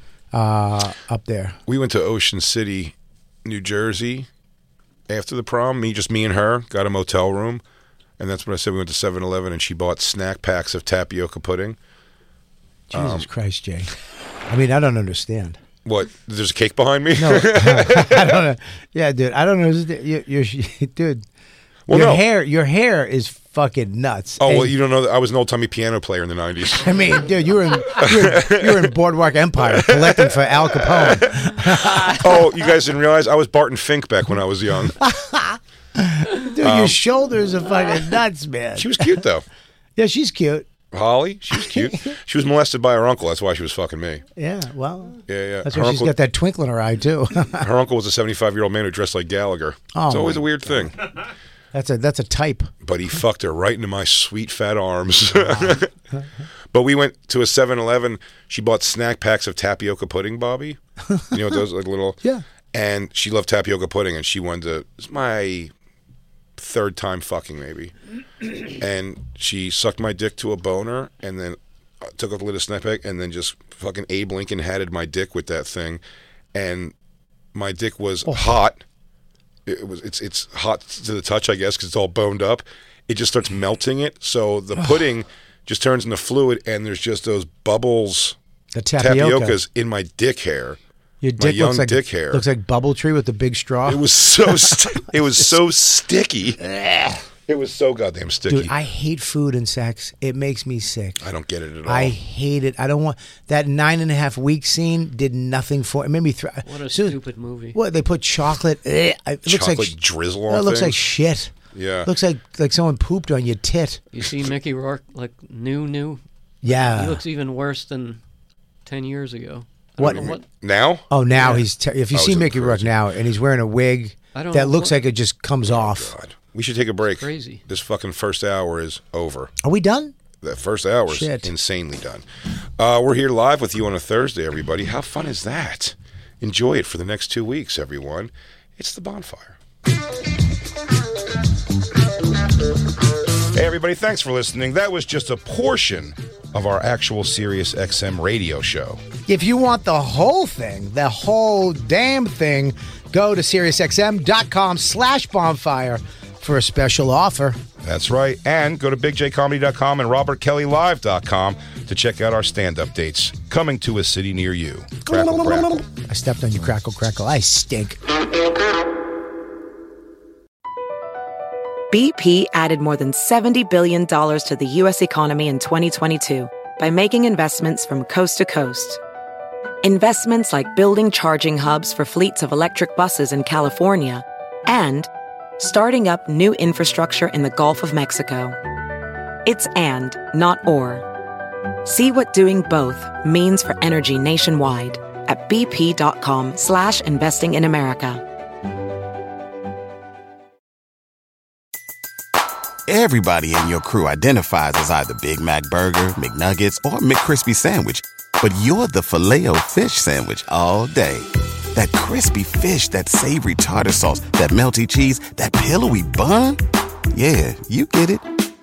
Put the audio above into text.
uh, up there. we went to Ocean City, New Jersey after the prom. Me, just me and her, got a motel room. And that's when I said we went to 7 Eleven and she bought snack packs of tapioca pudding. Jesus Christ, Jay. I mean, I don't understand. What? There's a cake behind me? I don't know. Yeah, dude. I don't know. You, you, dude. Well, your no. hair, your hair is fucking nuts. oh, And- well, you don't know that I was an old timey piano player in the 90s. I mean, dude, you were in you were, you were in Boardwalk Empire collecting for Al Capone. oh, you guys didn't realize I was Barton Fink back when I was young. Dude, Um, your shoulders are fucking nuts, man. She was cute though. yeah, she's cute. Holly, she was cute. She was molested by her uncle. That's why she was fucking me. Yeah, well, Yeah, yeah. that's her, why she's uncle, got that twinkle in her eye too. her uncle was a 75 year old man who dressed like Gallagher. Oh, it's always my a weird thing. that's a that's a type. But he fucked her right into my sweet fat arms. but we went to a 7 Eleven. She bought snack packs of tapioca pudding, Bobby. You know what those like little. Yeah. And she loved tapioca pudding and she wanted to. It's my third time fucking, maybe. and she sucked my dick to a boner and then uh, took off the lid of snack pack and then just fucking Abe Lincoln hatted my dick with that thing. And my dick was hot. It was it's it's hot to the touch, I guess, because it's all boned up. It just starts melting it, so the pudding just turns into fluid, and there's just those bubbles, The tapioca. tapiocas in my dick hair. Your my dick young looks like dick hair. looks like bubble tree with the big straw. It was so st- it was so sticky. It was so goddamn sticky. Dude, I hate food and sex. It makes me sick. I don't get it at all. I hate it. I don't want that nine and a half week scene. Did nothing for it. Made me throw. What a stupid movie. What they put chocolate? eh, I- it looks like Chocolate drizzle no, on It looks like things? shit. Yeah. looks like like someone pooped on your tit. You see Mickey Rourke like new, new. Yeah. He looks even worse than ten years ago. I What- don't know what? now oh, now he's. Ter- if you Oh, see it's Mickey Rourke crazy. now and he's wearing a wig I don't that know looks what- like it just comes off. God, we should take a break. crazy. This fucking first hour is over. Are we done? The first hour is Shit. insanely done. Uh, we're here live with you on a Thursday, everybody. How fun is that? Enjoy it for the next two weeks, everyone. It's the bonfire. Hey, everybody, thanks for listening. That was just a portion of our actual Sirius XM radio show. If you want the whole thing, the whole damn thing, go to SiriusXM.com slash bonfire for a special offer. That's right. And go to bigjcomedy.com and robertkellylive.com to check out our stand up dates coming to a city near you. Crackle, crackle. I stepped on you, crackle, crackle. I stink. BP added more than $70 billion to the U.S. economy in 2022 by making investments from coast to coast. Investments like building charging hubs for fleets of electric buses in California and starting up new infrastructure in the Gulf of Mexico. It's and, not or. See what doing both means for energy nationwide at bp.com slash investing in America. Everybody in your crew identifies as either Big Mac Burger, McNuggets, or McCrispy Sandwich. But you're the filet fish Sandwich all day. That crispy fish, that savory tartar sauce, that melty cheese, that pillowy bun. Yeah, you get it.